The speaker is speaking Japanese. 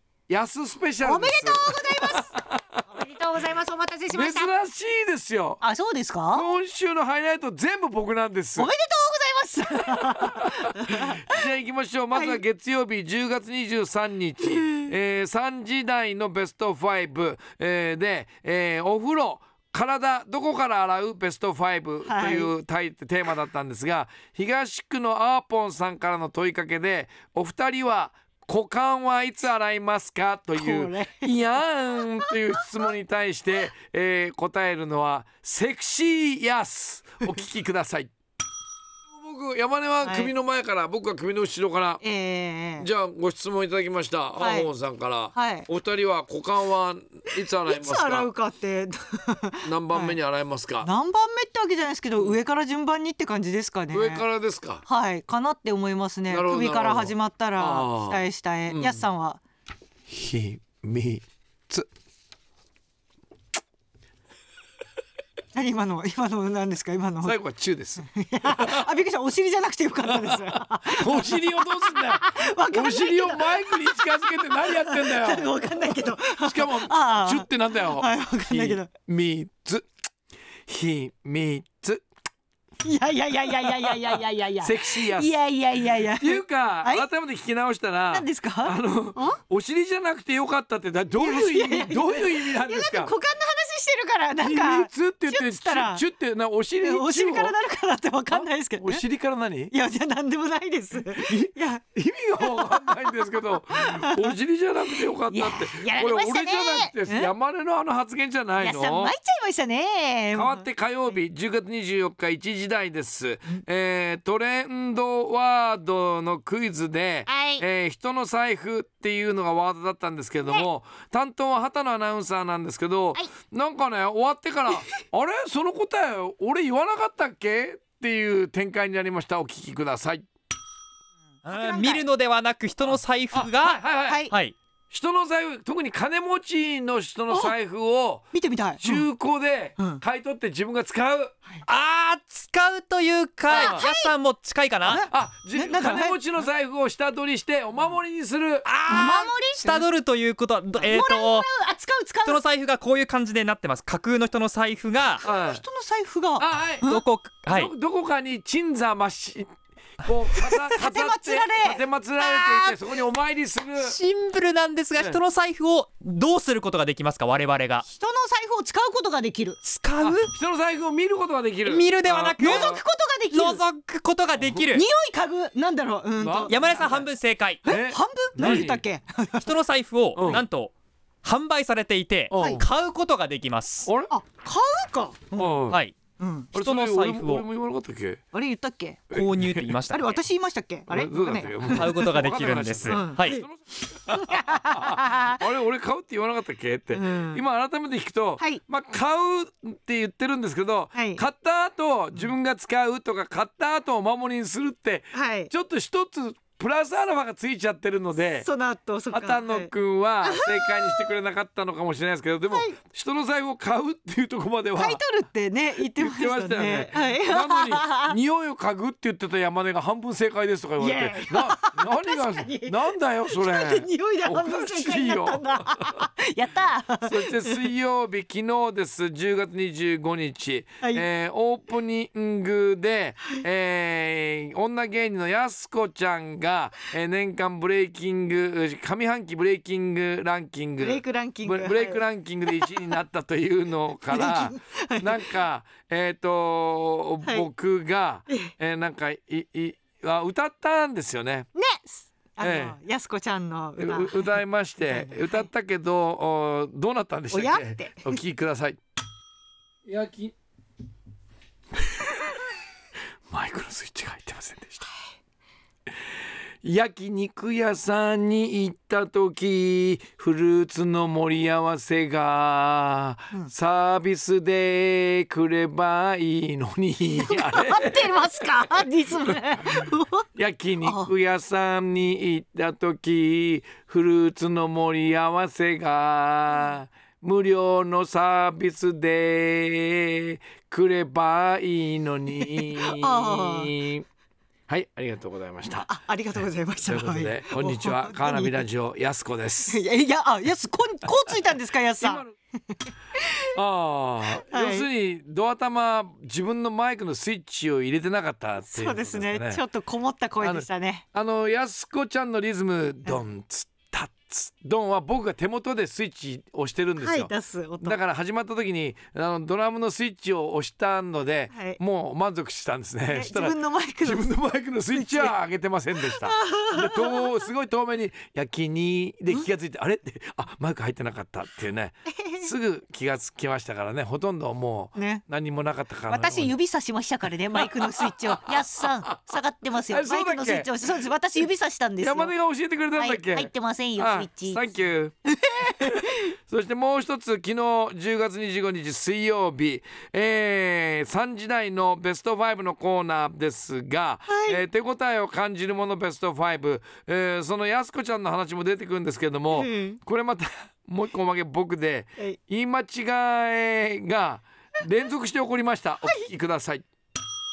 安スペシャおルでめですとうございます おめでとうございますお待たせしました珍しいですよあそうですかおめで今週のハイライト全部僕なんですとうございますじゃあ行きましょうまずは月曜日10月23日、えー3時台のベスト5、えーで、えーお風呂体どこから洗うベスト5というタイ、テーマだったんですが東区のアーポンさんからの問いかけでお二人は股間はいつ洗いますかといこうれ「いやーん」という質問に対して、えー答えるのは「セクシーヤス」お聞きください。僕山根は首の前から、僕は首の後ろから ええじゃあご質問いただきました、はいアーモンさんから、はいお二人は股間はいつ洗いいますつ洗うかかって何番目に洗いますか、何番目ってわけじゃないですけど上から順番にって感じですかね上からですかはいかなって思いますねなるほど首から始まったならるほどあー下へ下へ、うんやすさんは秘 密何今の今の何ですか今の最後は中ですあびっくりしたお尻じゃなくてよかったです お尻をどうすん だよわかんないけどお尻をマイクに近づけて何やってんだ よわかんないけどしかもああ中ってなんだよはいわかんないけど秘密秘密いやいやいやいやいやいやいやいやいやいやセクシーやいやいやいやいやっていうか、はい改めて聞き直したら何ですかあのお尻じゃなくてよかったってだどういう意味どういう意味なんですなんかか股間の話してるからなんか秘密って言ってチュッつったらチュッチュッってなお尻にお尻からチュッをなるからってわかんないですけどおね尻から何いやじゃあ何でもないですいや意味がわかんないんですけ どお尻じゃなくてよかったっていややらこれれま俺しじたゃねなくてうん山根のあの発言じゃないやのすさん参っちゃいましたね変わって火曜日10月24日1時台です、えートレンドワードのクイズで、はいえー人の財布っていうのがワードだったんですけれども、担当は畑野アナウンサーなんですけど、なんかね終わって からあれその答え俺言わなかったっけっていう展開になりましたお聞きくださいあー見るのではなく人の財布はいがはいはい、はいはい人の財布特に金持ちの人の財布を見てみたい中古でうん買い取って自分が使う、あー使うというかあやすさんも近いかなあ、じななんだ金持ちの財布を下取りしてお守りにする。おあ守下取るということはどえっとりあ使う使う人の財布がこういう感じでなってます架空の人の財布がー、はい人の財布があ、はい。どこかはいどどこかに鎮座まし、こう飾飾っ て、立てまつられ立てまつられていてそこにお参りする。シンプルなんですがうん人の財布をどうすることができますか我々が人の財布を使うことができる使う人の財布を見ることができる。見るではなあく覗くことができる覗くことができる匂い嗅ぐなんだろううんなと山根さん半分正解え半分何何言ったっけ人の財布うをんなんと販売されていてはい買うことができますあれ？あ買うかうんはいうんあれ人のそれ財布俺もを俺も言わなかったっけ？あれ言ったっけ購入って言いましたあっけれ私言いましたっけあれどうだったっけわかんない買うことができるんです。わかなくなっちゃっはい。たあれ俺買うって言わなかったっけって。うん今改めて聞くと、はいまあ買うって言ってるんですけど、はい買った後自分が使うとか買った後お守りにするって はいちょっと一つプラスアルファがついちゃってるのでその後そっか畑野くんは正解にしてくれなかったのかもしれないですけどでも、はい人の財布を買うっていうところまでは買い取るってね言って言まってまししたたよねね。はいなの に匂いを嗅ぐって言ってた山根が半分正解ですとか言われイエてな何がになんだよそれ。なんで匂いで半分正解になったんだ やったそして水曜日昨日です10月25日、はいえーオープニングで、えー女芸人のやすこちゃんが、えー年間ブレイキング上半期ブレイキングランキングブレイクランキングブレブレイクランキングで1位になったというの からなんかえっ、と、はい僕が、えーなんかいいあ歌ったんですよね。ねあの、えやすこちゃんの歌。う歌いまして歌ったけど、おどうなったんでしたっおやってけお聞きくださいいやき マイクのスイッチが入ってませんでした焼肉屋さんに行った時フルーツの盛り合わせがうんサービスでくればいいのに あれ合ってますか リズ ム。焼肉屋さんに行った時フルーツの盛り合わせが無料のサービスでくればいいのに あはいありがとうございましたあありがとうございましとた。いうことでこんにちはカーナビラジオやすこですいやいやあやすこんこうついたんですかやすさ今ん。のああ、はい要するにドア玉自分のマイクのスイッチを入れてなかったっていうこそうとでですすかねね。ちょっとこもった声でしたね。あのやすこちゃんのリズムドンツタッツドンは僕が手元でスイッチを押してるんですはいよ、出す音。だから始まった時にあのドラムのスイッチを押したので、はいもう満足したんですねねそし自たら分のマイク自の分のマイクのスイッチは上げてませんでしたで遠すごい遠目に「焼きに」で気がついて「あれ?」 って「あマイク入ってなかった」っていうねすぐ気がつきましたからねほとんどもう ね。何もなかったから私指さしましたか らねマイクのスイッチをやすさん下がってますよあそマうイだっけクのスイッチをそうです私指さしたんですよ山根が教えてくれたんだっけ、はい、入ってませんよスイッチサンキュー そしてもう一つ昨日10月25日水曜日、えー、3時台のベスト5のコーナーですが、えー手応えを感じるものベスト5、えー、そのやすこちゃんの話も出てくるんですけれども、うんこれまた もう一個おまけ僕ではい言い間違えが連続して起こりましたお聞きくださいか